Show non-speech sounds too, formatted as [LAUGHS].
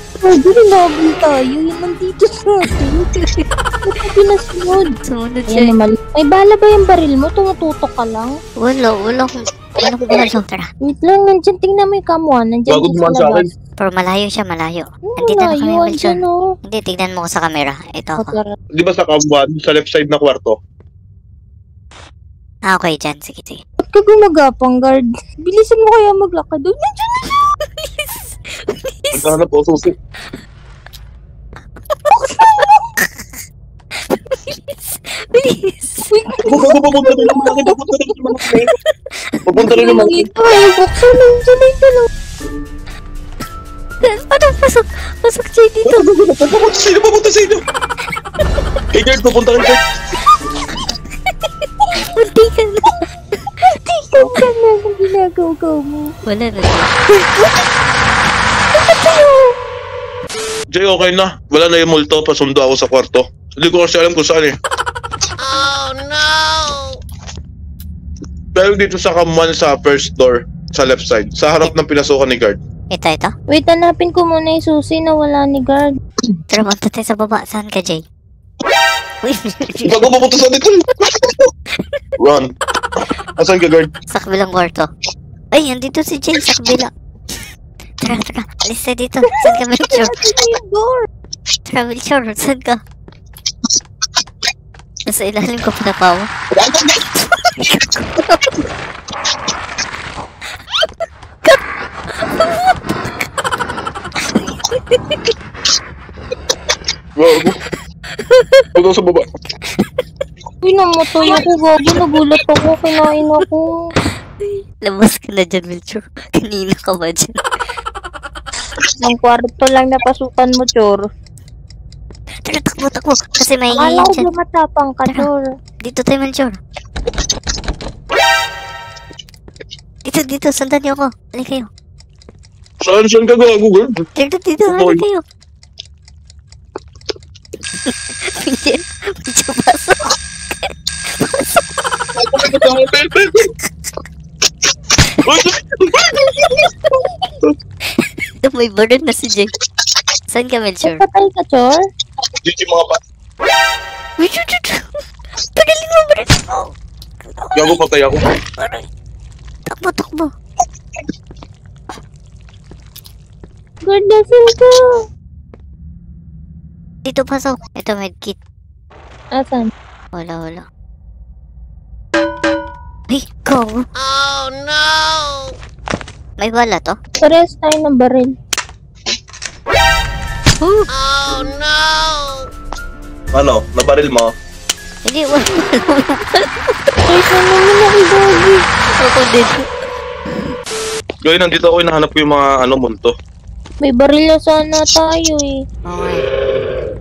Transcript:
Oh, ginilabol tayo. Yun nandito sa atin. Ka pinasunod? Sumunod siya. May bala ba yung baril mo? Tumututok ka lang? Wala, wala akong... Wala akong balo. Tara. Wait lang, nandyan. Tingnan mo yung cam 1. Nandyan Bago dumaan sa akin. Pero malayo siya, malayo. Oh, Andito na kami, Wilson. oh. Hindi, tignan mo ko sa camera. Ito ako. Tara. Di ba sa kabuan, sa left side na kwarto? Ah, okay, dyan. Sige, sige. Ba't ka gumagapang, guard? Bilisan mo kaya maglakad. Oh, nandiyan na siya! [LAUGHS] Naghahanap ako susi. [LAUGHS] Bilis! Bago papunta rin naman akin, papunta rin naman akin. Papunta rin naman. Ito, ay, buksan na yung dalawa. Ano? Pasok! Pasok, Jay, dito! Papunta sa inyo, papunta sa inyo. Hey, guard, papunta rin, guard. Munti ka na! Ikaw ka na ang ginagawa mo. Wala na siya. Jay, okay na. Wala na yung multo, pasundo ako sa kwarto. Hindi ko kasi alam kung saan eh. Pero dito sa kamuan sa first door, sa left side, sa harap ng pinasukan ni guard. Ito, ito. Wait, hanapin ko muna yung susi na wala ni guard. [CLEARS THROAT] Tara, punta tayo sa baba. Saan ka, Jay? Bago papunta sa dito. Run. Asan ka, guard? sa kabilang kwarto. Ay, andito si Jay sa kabila. Tara, tara. Alis tayo dito. Saan ka, Melchor? Tara, Melchor. Saan ka? Nasa ilalim ko pa [LAUGHS] Bago. Bago sa baba. Uy, namatay ako. Gago, nagulat ako. Kinain ako. Labas ka na dyan, Melchor. Kanina ka ba dyan? Ang kwarto lang napasukan mo, Chor. Tara, takbo, takbo. Kasi may Akala ingin ko dyan. bumatapang ka. Chor. Dito tayo, Melchor. Dito, dito. Sundan niyo ako. Halika kayo. Saan, saan ka gago, guard? Dito, dito. Oh, boy. Kayo. Medyo, medyo pasok. Ito, may burden na si Jay. Saan ka, Melchor? Patay ka, Chor? Dito yung mga pa. Chut, chut, chut. Pagaling mo, burden mo. Gago patay ako. Takbo, takbo. Guard, nasan ka? Dito, pasok. Ito, medkit. Asan? Wala, wala. Ay, go. Oh, no! May bala to? Parehas tayo ng baril. Oh, Ano, nabaril mo? hindi, wala. [LAUGHS] Ay, sana mo nakibagi. Ako din. Gawin, nandito ako, hinahanap ko yung mga ano, munto. May baril na sana tayo eh. Okay.